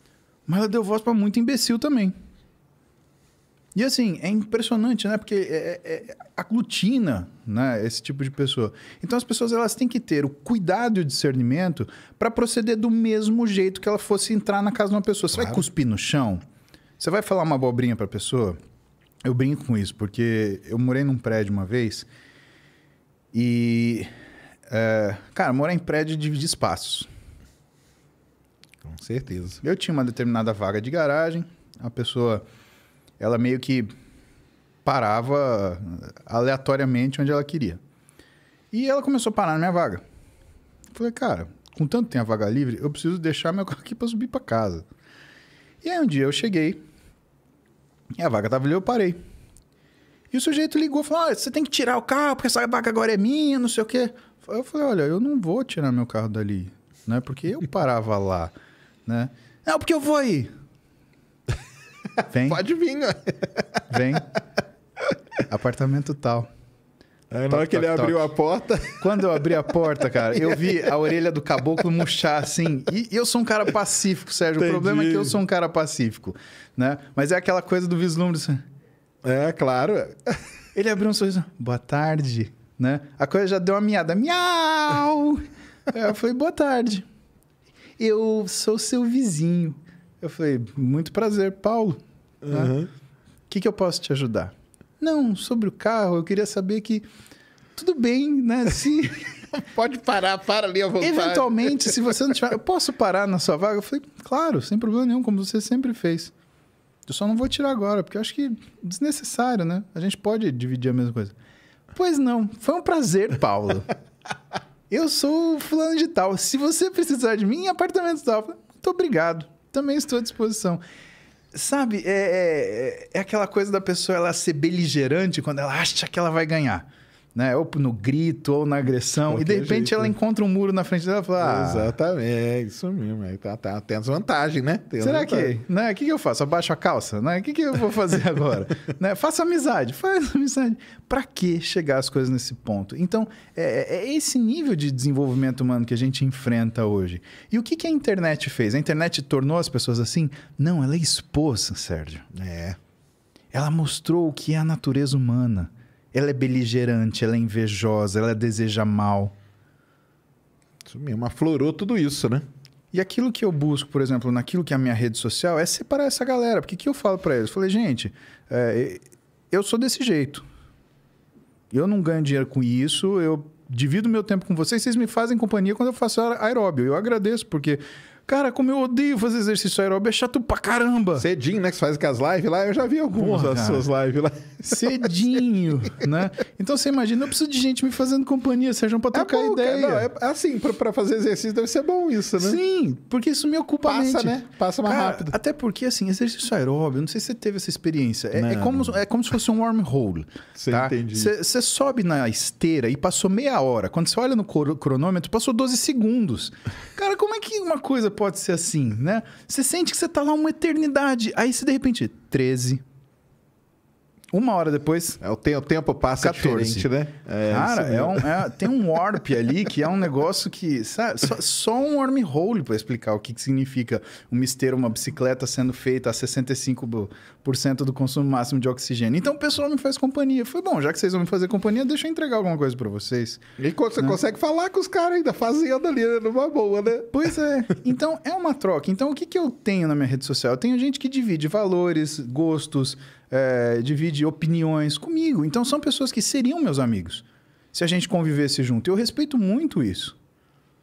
Mas ela deu voz pra muito imbecil também. E assim, é impressionante, né? Porque é, é, é, aglutina né? esse tipo de pessoa. Então as pessoas elas têm que ter o cuidado e o discernimento para proceder do mesmo jeito que ela fosse entrar na casa de uma pessoa. Você Claro. vai cuspir no chão? Você vai falar uma abobrinha pra pessoa? Eu brinco com isso, porque eu morei num prédio uma vez e. é, cara, morar em prédio divide espaços. Com certeza. Eu tinha uma determinada vaga de garagem, a pessoa, ela meio que parava aleatoriamente onde ela queria. E ela começou a parar na minha vaga. Eu falei, cara, com tanto tem a vaga livre, eu preciso deixar meu carro aqui para subir para casa. E aí um dia eu cheguei, e a vaga tava ali, eu parei. E o sujeito ligou e falou: "Ah, você tem que tirar o carro, porque essa vaga agora é minha, não sei o quê. Eu falei, olha, eu não vou tirar meu carro dali, né? Porque eu parava lá, né? Não, porque eu vou aí. Vem, Pode vir, né? vem. Apartamento tal. Aí na hora que ele toque, abriu a porta, Quando eu abri a porta, cara, eu vi a orelha do caboclo murchar assim. E eu sou um cara pacífico, Sérgio. Entendi. O problema é que eu sou um cara pacífico, né? Mas é aquela coisa do vislumbre. assim. É claro. Ele abriu um sorriso. Boa tarde, né? A coisa já deu uma miada. Miau! Aí eu falei, boa tarde. Eu sou seu vizinho. Eu falei, muito prazer, Paulo. né? Uhum. O que, que eu posso te ajudar? Não, sobre o carro, eu queria saber que tudo bem, né? Se Pode parar, para ali à vontade. eventualmente, se você não tiver, eu posso parar na sua vaga? Eu falei, claro, sem problema nenhum, como você sempre fez. Eu só não vou tirar agora, porque eu acho que desnecessário, né? A gente pode dividir a mesma coisa. Pois não, foi um prazer, Paulo. Eu sou o fulano de tal. Se você precisar de mim, apartamento tal. Muito obrigado. Também estou à disposição. Sabe, é, é, é aquela coisa da pessoa ela ser beligerante quando ela acha que ela vai ganhar. Né? Ou no grito, ou na agressão. e de Qualquer repente jeito, ela encontra um muro na frente dela e fala: ah, Exatamente, é isso mesmo. Aí tá, tá, tem as vantagens, né? Tem Será vantagens. que? Né? O que, que eu faço? Abaixo a calça? Né? O que, que eu vou fazer agora? né? Faça amizade. Faz amizade. Pra que chegar as coisas nesse ponto? Então, é, é esse nível de desenvolvimento humano que a gente enfrenta hoje. E o que, que a internet fez? A internet tornou as pessoas assim? Não, ela expôs, Sérgio. É. Ela mostrou o que é a natureza humana. Ela é beligerante, ela é invejosa, ela deseja mal. Isso mesmo, aflorou tudo isso, né? E aquilo que eu busco, por exemplo, naquilo que é a minha rede social, é separar essa galera. Porque o que eu falo pra eles? Eu falei, gente, é, eu sou desse jeito. Eu não ganho dinheiro com isso, eu divido meu tempo com vocês, vocês me fazem companhia quando eu faço aer- aeróbio. Eu agradeço, porque, cara, como eu odeio fazer exercício aeróbio, é chato pra caramba. Cedinho, né? Que você faz com as lives lá, eu já vi algumas das suas lives lá. Cedinho, né? Então você imagina, eu preciso de gente me fazendo companhia, Sérgio, pra trocar bom, cara. ideia. Não, é assim, pra, pra fazer exercício deve ser bom isso, né? Sim, porque isso me ocupa a Passa, mente. né? Passa mais Cara, rápido. Até porque, assim, exercício aeróbio, não sei se você teve essa experiência. É, é como, é como se fosse um wormhole. Sim, tá? entendi. Você você sobe na esteira e passou meia hora. Quando você olha no cronômetro, passou 12 segundos. Cara, como é que uma coisa pode ser assim, né? Você sente que você tá lá uma eternidade. Aí, se de repente, 13. Uma hora depois, É, o, te- o tempo passa 14. diferente, né? É, Cara, é um- é- tem um warp ali que é um negócio que. Sabe, só, só um wormhole para explicar o que, que significa uma esteira, uma bicicleta sendo feita a 65% do consumo máximo de oxigênio. Então o pessoal me faz companhia. Foi bom, já que vocês vão me fazer companhia, deixa eu entregar alguma coisa para vocês. E você consegue falar com os caras ainda, fazendo ali, né? numa boa, né? Pois é. Então é uma troca. Então o que, que eu tenho na minha rede social? Eu tenho gente que divide valores, gostos, é, divide opiniões comigo. Então são pessoas que seriam meus amigos se a gente convivesse junto. Eu respeito muito isso.